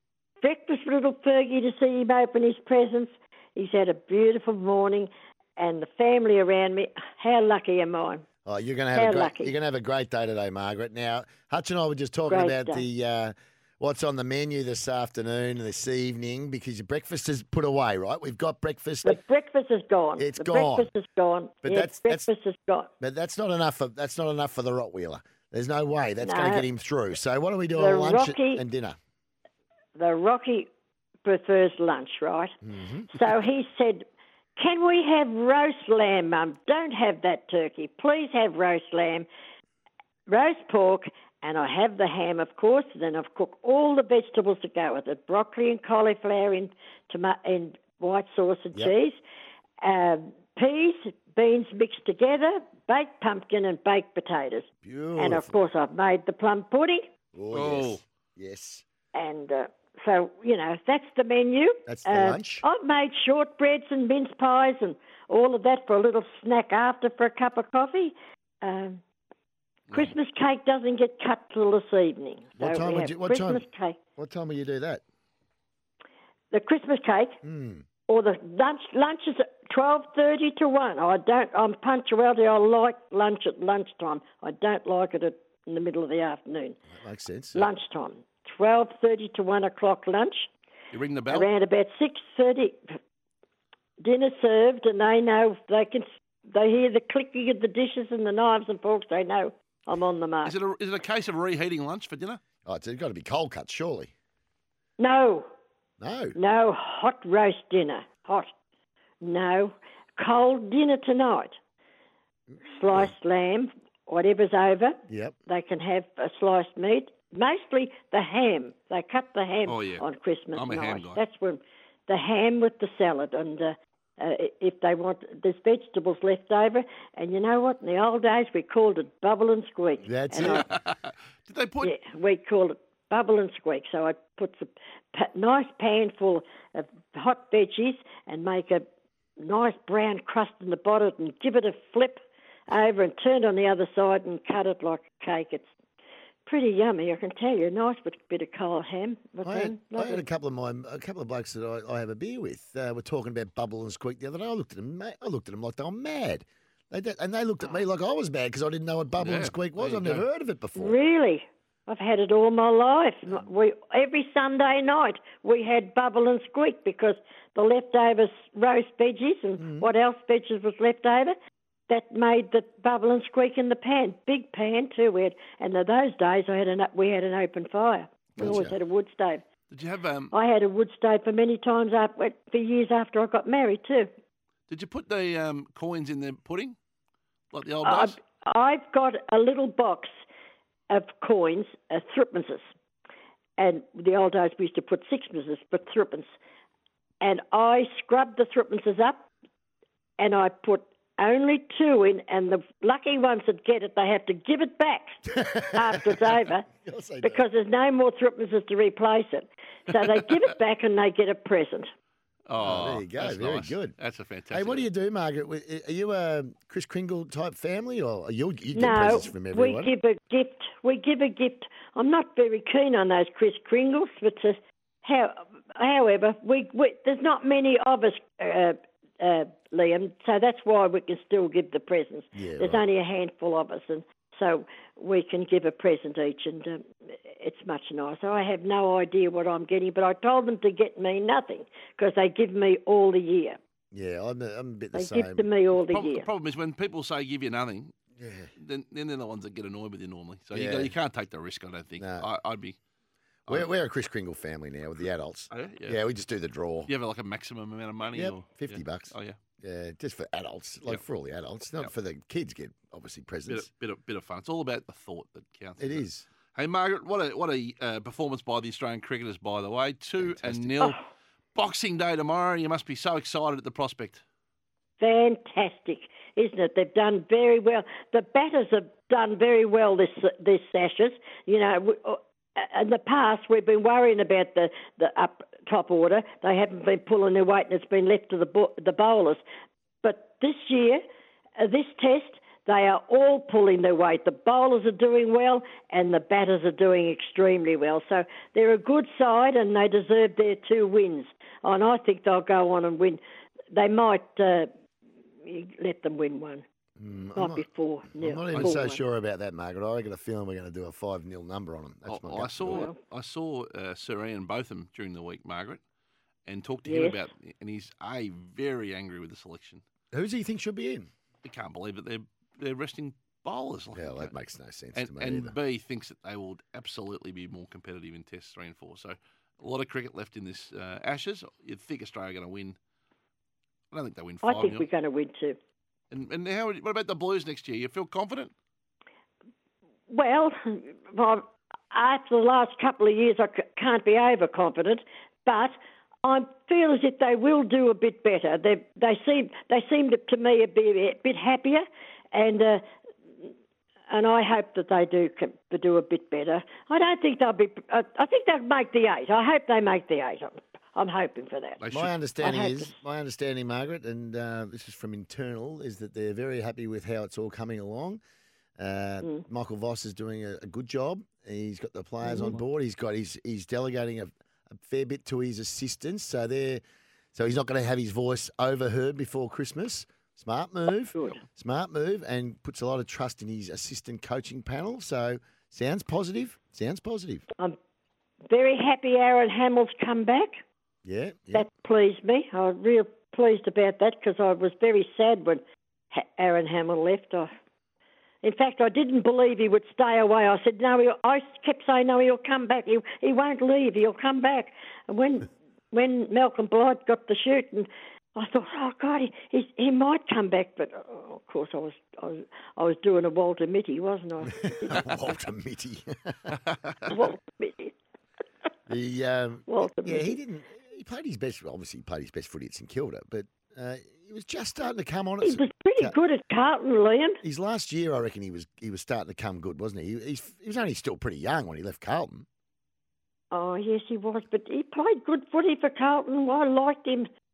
breakfast for little Fergie to see him open his presents. He's had a beautiful morning and the family around me. How lucky am I? Oh, you're gonna have They're a great, lucky. you're gonna have a great day today, Margaret. Now, Hutch and I were just talking Great about day. the uh, what's on the menu this afternoon, this evening, because your breakfast is put away, right? We've got breakfast, The breakfast is gone. It's the gone. breakfast is gone. But Yeah, that's- that's- breakfast is gone. but that's not enough. For, that's not enough for the Rottweiler. There's no way that's going No. to get him through. So, what do we do The on lunch Rocky- and dinner? the Rocky prefers lunch, right? Mm-hmm. So he said, Can we have roast lamb, Mum? Don't have that turkey. Please have roast lamb, roast pork, and I have the ham, of course. Then I've cooked all the vegetables to go with it broccoli and cauliflower in, toma- in white sauce and Yep. cheese, um, peas, beans mixed together, baked pumpkin, and baked potatoes. Beautiful. And of course, I've made the plum pudding. Oh, Oh. yes, yes. And uh, so, you know, that's the menu. That's the Uh, lunch. I've made shortbreads and mince pies and all of that for a little snack after for a cup of coffee. Um, Christmas cake doesn't get cut till this evening. What so time we would have you- what time- Christmas cake. What time will you do that? The Christmas cake Hmm. or the lunch lunch is at twelve thirty to one. I don't I'm punctuality, I like lunch at lunchtime. I don't like it at, in the middle of the afternoon. That makes sense. Lunchtime. Twelve thirty to one o'clock lunch. You ring the bell. around about six thirty. Dinner served, and they know they can. They hear the clicking of the dishes and the knives and forks. They know I'm on the mark. Is it a, is it a case of reheating lunch for dinner? Oh, it's got to be cold cut, surely. no, No. no hot roast dinner. Hot. No, cold dinner tonight. Mm. Sliced lamb, whatever's over. Yep. They can have a sliced meat. Mostly the ham. They cut the ham Oh, yeah. on Christmas I'm a night. ham guy. That's when the ham with the salad and uh, uh, if they want. There's vegetables left over, and you know what? In the old days, we called it bubble and squeak. That's and it. Did they put? Yeah, we call it bubble and squeak. So I put some pa- nice pan full of hot veggies and make a nice brown crust in the bottom and give it a flip over and turn it on the other side and cut it like a cake. It's pretty yummy, I can tell you. Nice with a bit of cold ham. with I had, them. I had Lovely. a couple of my a couple of blokes that I, I have a beer with. Uh, were talking about bubble and squeak the other day. I looked at them. ma- I looked at them like they were mad. They did, and they looked at Oh. me like I was mad because I didn't know what bubble Yeah, and squeak was. there I've you never go. heard of it before. Really? I've had it all my life. M- We every Sunday night we had bubble and squeak because the leftovers roast veggies and what else veggies was left over that made the bubble and squeak in the pan, big pan too. We had, and in those days I had an o- we had an open fire. We always Gotcha. had a wood stove. Did you have? Um, I had a wood stove for many times up for years after I got married too. did you put the um, coins in the pudding, like the old Uh, I've, days? I've got a little box of coins, uh, threepences. And the old days we used to put sixpences, but threepence. And I scrubbed the threepences up and I put only two in. And the lucky ones that get it, they have to give it back after it's over Yes, they do. because there's no more threepences to replace it. So they give it back and they get a present. Oh, there you go. that's Very nice. good. That's a fantastic. Hey, what do you do, Margaret? Wi- Are you a Chris Kringle type family, or are you, you get No, presents from we everyone? give a gift. We give a gift. I'm not very keen on those Kris Kringles, but uh, how, however, we, we there's not many of us, uh, uh, Liam, so that's why we can still give the presents. Yeah, there's right. only a handful of us, and so we can give a present each, and um, it's much nicer. I have no idea what I'm getting, but I told them to get me nothing because they give me all the year. yeah, I'm a, I'm a bit the They same. give to me all the Prob- The year. problem is when people say give you nothing, Yeah. then, then they're the ones that get annoyed with you normally. So you, Yeah. go, you can't take the risk. I don't think. No. I, I'd be. We're, we're a Chris Kringle family now with the adults. Oh, yeah? yeah. Yeah. we just do the draw. You have like a maximum amount of money. Yep, or 50 yeah. bucks. Oh yeah, Yeah, just for adults, like Yep. for all the adults, not Yep. for the kids. Get obviously bit of, presents. bit of bit of fun. It's all about the thought that counts. It isn't is. Hey Margaret, what a what a uh, performance by the Australian cricketers, by the way. Two and nil. Oh. Boxing Day tomorrow. You must be so excited at the prospect. Fantastic, isn't it? They've done very well. The batters have done very well this this Ashes. You know, we- uh, in the past we've been worrying about the the up top order. They haven't been pulling their weight, and it's been left to the bo- the bowlers. But this year, uh, this test, they are all pulling their weight. The bowlers are doing well, and the batters are doing extremely well. So they're a good side, and they deserve their two wins. And I think they'll go on and win. They might uh, let them win one, Mm, not I'm, not, before. No, I'm not even four so one. sure about that, Margaret. I got a feeling we're going to do a 5 0 number on them. That's I, my Oh, I gut saw feeling. I saw uh, Sir Ian Botham during the week, Margaret, and talked to him Yes. about, and he's a very angry with the selection. Who's he think should be in? He can't believe that they're they're resting bowlers. Like Yeah, that. that makes no sense Oh, and, to me either. and B thinks that they will absolutely be more competitive in Tests three and four. So a lot of cricket left in this uh, Ashes. You'd think Australia are going to win. I don't think they win five. I think nil. we're going to win two. And, and how? What about the Blues next year? You feel confident? Well, well, after the last couple of years, I c- can't be overconfident, but I feel as if they will do a bit better. They they seem they seem to, to me a bit, a bit happier, and uh, and I hope that they do com- do a bit better. I don't think they'll be. I, I think they'll make the eight. I hope they make the eight. I'm, I'm hoping for that. They should. My understanding I hope is, it's- my understanding, Margaret, and uh, this is from internal, is that they're very happy with how it's all coming along. Uh, Michael Voss is doing a, a good job. He's got the players on board. He's got he's he's delegating a, a fair bit to his assistants, so they're so he's not going to have his voice overheard before Christmas. Smart move, Good. smart move, and puts a lot of trust in his assistant coaching panel. So sounds positive. Sounds positive. I'm very happy Aaron Hamill's come back. Yeah, yeah. That pleased me. I was real pleased about that because I was very sad when ha- Aaron Hamill left. I, in fact, I didn't believe he would stay away. I said, "No, he, I kept saying, no, he'll come back. He he won't leave. He'll come back." And when when Malcolm Blight got the shoot, and I thought, "Oh God, he he, he might come back." But oh, of course, I was I was I was doing a Walter Mitty, wasn't I? Walter Mitty. Walter Mitty. The um, Walter yeah, he Mitty. didn't. He played his best. Obviously, he played his best footy at St Kilda, but Uh, he was just starting to come on. at He s- was pretty Ca- good at Carlton, Liam. His last year, I reckon he was he was starting to come good, wasn't he? he? He's, he was only still pretty young when he left Carlton. Oh, yes, he was, but he played good footy for Carlton. I liked him.